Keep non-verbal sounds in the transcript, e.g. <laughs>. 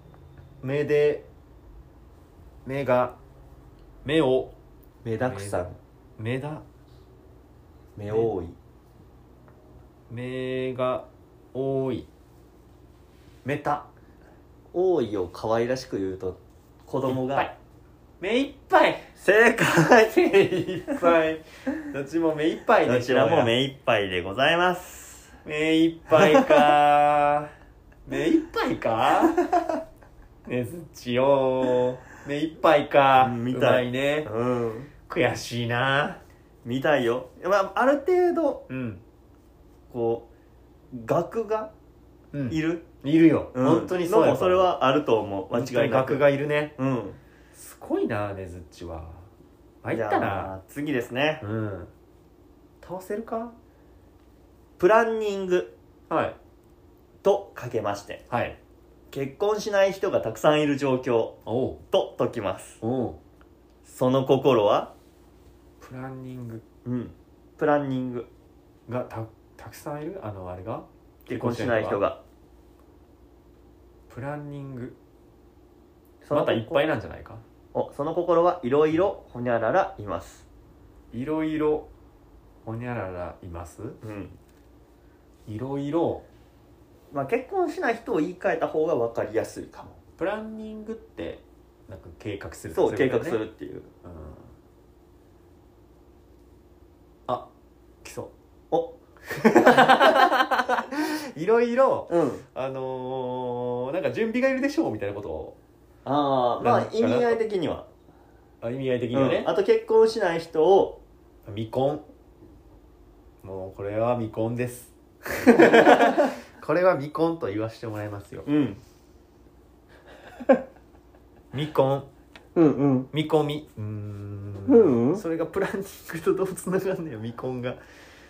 目で目が目を目たくさん目だ目多い目が多い目た多いを可愛らしく言うと子供いっぱがい目いっぱい正解目いっぱいどっちも目いっぱい <laughs> どでちしらょも目いっぱいでございます目いっぱいか <laughs> 目いっぱい <laughs> かねずっちよ目いっぱいかうん見うたいまいねうん悔しいな見たいよ、まあ、ある程度うんこう額がうんいる、いるよ、うん本当にそうのやもそれはあると思う間間違違いいな額くがいるねうんすごいなねずっちは参ったじなゃあ次ですねうん倒せるかプランニングはいとかけましてはい結婚しない人がたくさんいる状況おうと解きますおうその心はプランニングうんプランニングがたたくさんいるあのあれが結婚しない人がプランニングそのまたいっぱいなんじゃないかおその心はいろいろほにゃららいますいろいろほにゃららいますうんいろいろまあ結婚しない人を言い換えた方が分かりやすいかもプランニングってなんか計画するそうい計こ画とすねるっていううんあ来そうお <laughs> いろいろうんあのーなんか準備がいるでしょうみたいなことをああまあなんか意味合い的にはあ意味合い的にはねうん、あと結婚しない人を未婚もうこれは未婚です <laughs> これは未婚と言わせてもらいますようん未婚うんうん見込みうーんうんそれがプランニングとどうつながんのよ未婚が